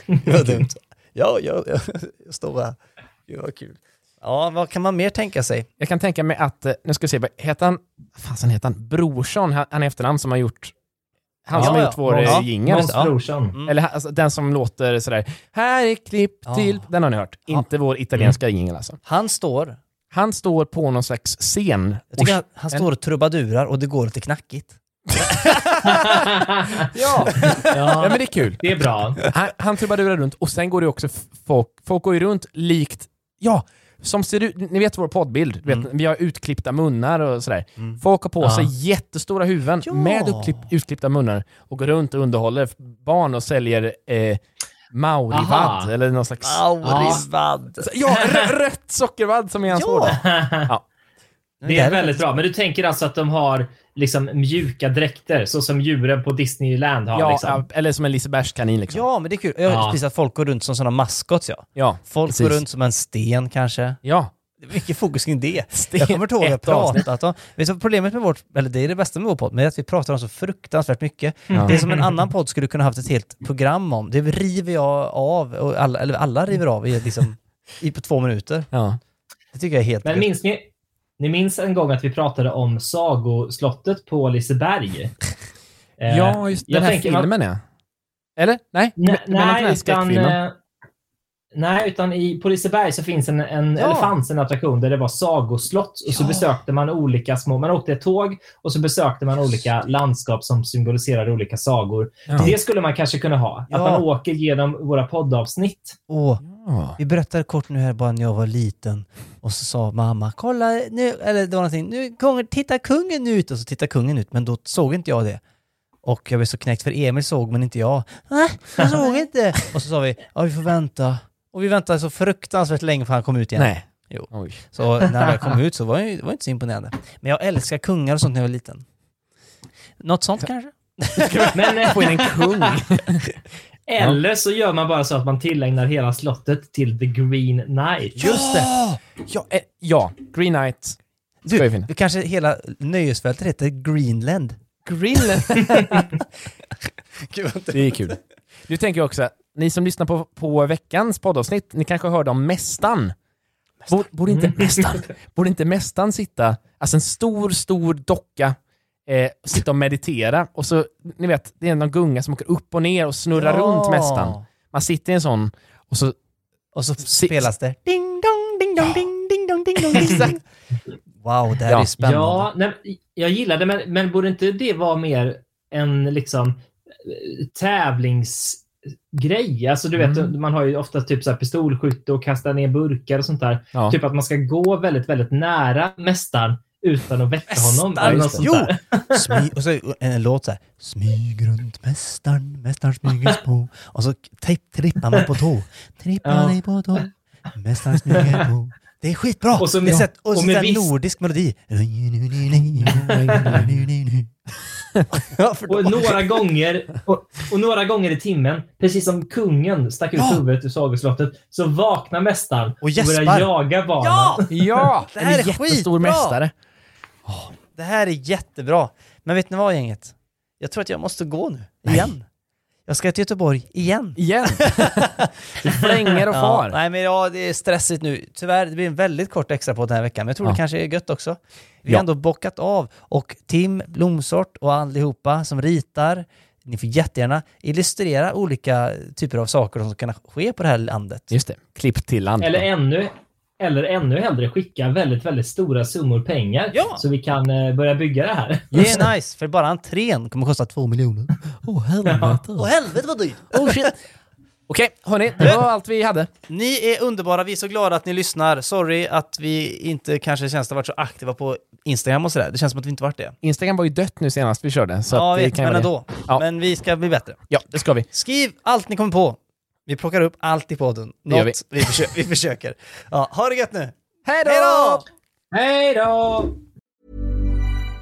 Det var dumt. Ja, jag, jag, jag står bara... Det var kul. Ja, vad kan man mer tänka sig? Jag kan tänka mig att, eh, nu ska vi se, vad heter han, vad fasen heter han, Brorsson, han, han i efternamn som har gjort, han Ja, som har ja. gjort vår Ja. ja. jingel. Måns Ja. Brorsson. Eller han- alltså, den som låter sådär, här är klipp Ja. till, den har ni hört. Ja. Inte vår italienska jingel alltså. Han står, Han står på någon slags scen. jag tycker och- han, han står och trubadurar och det går lite knackigt. ja. ja, men det är kul. Det är bra. Han, han trubadurar runt och sen går det också f- folk, folk går ju runt likt, ja, som ser ut, ni vet vår poddbild, du vet, vi har utklippta munnar och sådär. Folk har på Ja. sig jättestora huvuden Ja. med uppklipp, utklippta munnar och går runt och underhåller barn och säljer eh, maurivadd Aha. eller någon slags... Aurivad. Ja, rö- rött sockervadd som är hans Ja. vård. Det är väldigt bra. Men du tänker alltså att de har liksom mjuka dräkter, så som djuren på Disneyland har? Ja, liksom. ja, eller som en lisebergskanin liksom. Ja, men det är kul. Jag Ja. precis att folk går runt som sådana maskots, ja. Ja, Folk precis. går runt som en sten kanske. Ja, Det är mycket fokus kring det. Sten- jag kommer inte ihåg att jag ett avsnitt. pratat om... Vet du vad problemet med vårt... Eller det är det bästa med vår podd, men det är att vi pratar om så fruktansvärt mycket. Det är som en annan podd skulle kunna haft ett helt program om. Det river jag av, och alla, eller alla river av i, liksom, i på två minuter. ja. Det tycker jag är helt... Men gött. minns ni, ni minns en gång att vi pratade om sagoslottet på Liseberg? Eh, ja just den jag här tänker att- filmen ja. Eller? Nej? Ne- Men- men den här nej, utan, skräckfilmen. eh, nej, utan i, på Liseberg så finns en, en, Ja. eller fanns en attraktion där det var sagoslott och så Ja. besökte man olika små... Man åkte ett tåg och så besökte man olika landskap som symboliserade olika sagor. Ja. Det skulle man kanske kunna ha. Ja. Att man åker genom våra poddavsnitt. Åh, Ja. Vi berättade kort nu här bara när jag var liten och så sa mamma kolla nu, eller det var någonting, nu kommer, titta kungen ut och så tittade kungen ut men då såg inte jag det. Och jag blev så knäckt för Emil såg men inte jag. Nej, jag såg inte. Och så sa vi, ja vi får vänta. Och vi väntade så fruktansvärt länge för han kom ut igen. Nej. Jo. Oj. Så när han väl kom ut så var jag, ju- det var inte så imponerande. Men jag älskar kungar och sånt när jag var liten. Något sånt kanske? Men, eh, Få in en kung. eller så gör man bara så att man tillägnar hela slottet till The Green Knight. Just det. Ja, eh, ja. Green Knight. Ska vi Du, finna. du kanske hela nöjesfältet heter Greenland. Greenland. Gud, vad inte- Det är kul. Nu tänker jag också, ni som lyssnar på, på veckans poddavsnitt, ni kanske hörde om Mästaren. Borde, borde, inte, mästaren borde inte Mästaren sitta, alltså en stor, stor docka, eh, sitta och meditera och så, ni vet, det är någon gunga som åker upp och ner och snurrar Ja. runt Mästaren. Man sitter i en sån och så Och så Si- spelas det. Ding dong, ding dong, ding, ding dong, ding dong. Exakt. Wow, det här Ja. är spännande. Ja, nej, jag gillar det, men, men borde inte det vara mer en liksom eh, tävlingsgrej? Alltså du vet, Mm. man har ju ofta typ så här pistolskytte och kasta ner burkar och sånt där. Ja. Typ att man ska gå väldigt, väldigt nära mästaren utan att väcka honom. Mästaren! eller något sånt Jo! där. Smy, och så en låt så här. Smyg runt mästaren, mästaren smyger sig på. Och så tripp, trippar man på tå. Trippar Ja. dig på tå, mästaren smyger på. Det är skitbra! Och så det är med- så, och så och med en visst- nordisk melodi. Ja, för Och då- några, gånger, och, och några gånger i timmen, precis som kungen stack ut Ja. huvudet ur sagoslottet, så vaknar mästaren och, gäspar. börjar jaga barnen. ja! Ja! Det här en är skitbra. jättestor mästare. Det här är jättebra. Men vet ni vad gänget? Jag tror att jag måste gå nu. Igen. Jag ska till Göteborg igen. Igen! du flänger och far. Ja, nej men ja, det är stressigt nu. Tyvärr, det blir en väldigt kort extra på den här veckan, men jag tror Ja. det kanske är gött också. Vi Ja. har ändå bockat av och Tim Blomsort och allihopa som ritar, ni får jättegärna illustrera olika typer av saker som kan ske på det här landet. Just det. Klipp till land. Eller ännu, eller ännu hellre skicka väldigt, väldigt stora summor pengar Ja. så vi kan eh, börja bygga det här. Det är nice, för bara entrén kommer kosta två miljoner. Åh, oh, helvete. Åh helvete vad dyrt! Oh shit! Okej, hörni. Det var allt vi hade. Ni är underbara, vi är så glada att ni lyssnar. Sorry att vi inte kanske känns det varit så aktiva på Instagram och sådär. Det känns som att vi inte varit det. Instagram var ju dött nu senast vi körde. Så ja, att det vet, kan ju men vara det. ändå. Ja. Men vi ska bli bättre. Ja, det ska vi. Skriv allt ni kommer på. Vi plockar upp allt i podden. Det gör vi. Något vi, försö- vi försöker. Ja, ha det gött nu! Hej Hej då! Hej då!